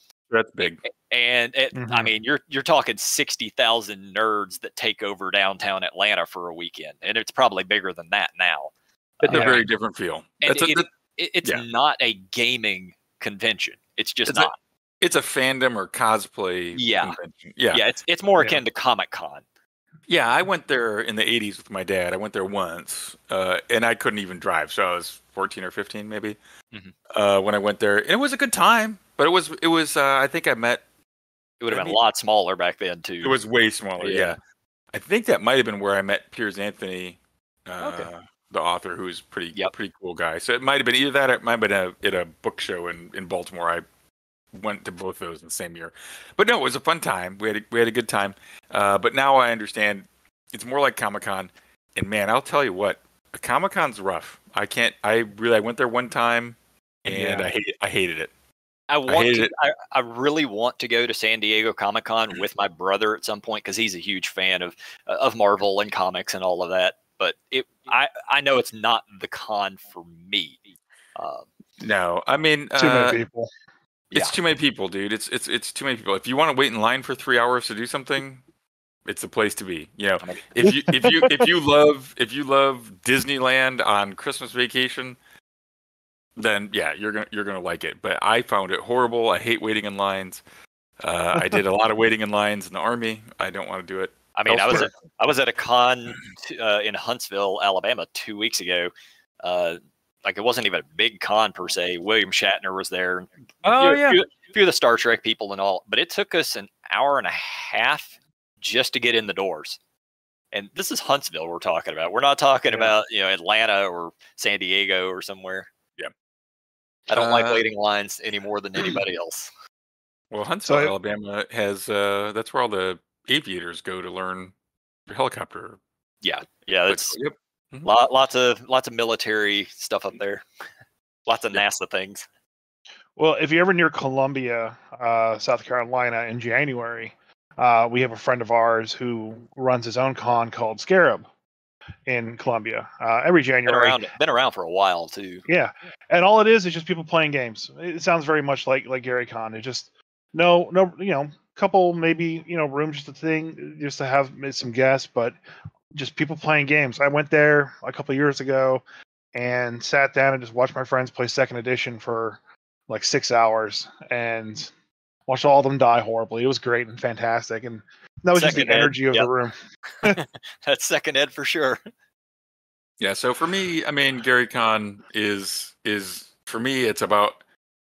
that's big. And it, I Mhm. mean, you're you're talking sixty thousand nerds that take over downtown Atlanta for a weekend, and it's probably bigger than that now. It's a Yeah. very different feel. It's a, it- It, it's Yeah. not a gaming convention. It's just It's a- not. it's a fandom or cosplay Yeah. convention. Yeah. yeah. it's it's more Yeah. akin to Comic Con. Yeah, I went there in the 80s with my dad. I went there once, uh, and I couldn't even drive. So I was 14 or 15, maybe, Mhm. uh, when I went there. And it was a good time, but it was, it was. Uh, I think I met. It would have been mean- a lot smaller back then too. It was way smaller. Yeah. Yeah. I think that might have been where I met Piers Anthony, uh, Okay. the author, who's pretty, Yep. pretty cool guy. So it might have been either that, or it might have been a, at a book show in, in Baltimore. I went to both those in the same year, but no, it was a fun time. We had a, we had a good time. Uh, but now I understand it's more like Comic Con. And man, I'll tell you what, Comic Con's rough. I can't. I really. I went there one time, and Yeah. I hate. I hated it. I want hated to. it. I, I really want to go to San Diego Comic Con with my brother at some point because he's a huge fan of of Marvel and comics and all of that. But it, I, I know it's not the con for me. Um, No, I mean, Too uh, many people. It's Yeah. too many people, dude. It's it's it's too many people. If you want to wait in line for three hours to do something, it's the place to be. You know, if you if you if you love if you love Disneyland on Christmas vacation, then yeah, you're gonna you're gonna like it. But I found it horrible. I hate waiting in lines. Uh, I did a lot of waiting in lines in the army. I don't want to do it. I mean, I was at, I was at a con t- uh, in Huntsville, Alabama, two weeks ago. Uh, like it wasn't even a big con per se. William Shatner was there. Oh few, few, few of the Star Trek people and all, but it took us an hour and a half just to get in the doors. And this is Huntsville we're talking about. We're not talking Yeah. about you know Atlanta or San Diego or somewhere. Yeah. I don't like Uh, waiting lines any more than anybody else. Well, Huntsville, So- Alabama has uh, that's where all the aviators go to learn helicopter. Yeah, yeah, that's yep. Lot, lots of lots of military stuff up there. Lots of NASA things. Well, if you're ever near Columbia, uh, South Carolina in January, uh, we have a friend of ours who runs his own con called Scarab in Columbia uh, every Been January. around, been around for a while too. Yeah, and all it is is just people playing games. It sounds very much like like Gary Con. It just no no you know couple maybe you know rooms just a thing just to have some guests, but just people playing games. I went there a couple years ago and sat down and just watched my friends play Second Edition for like six hours and watched all of them die horribly. It was great and fantastic, and that was just the Ed, energy of yep. the room. That's second ed for sure. Yeah, so for me, I mean, Gary Con is is for me, it's about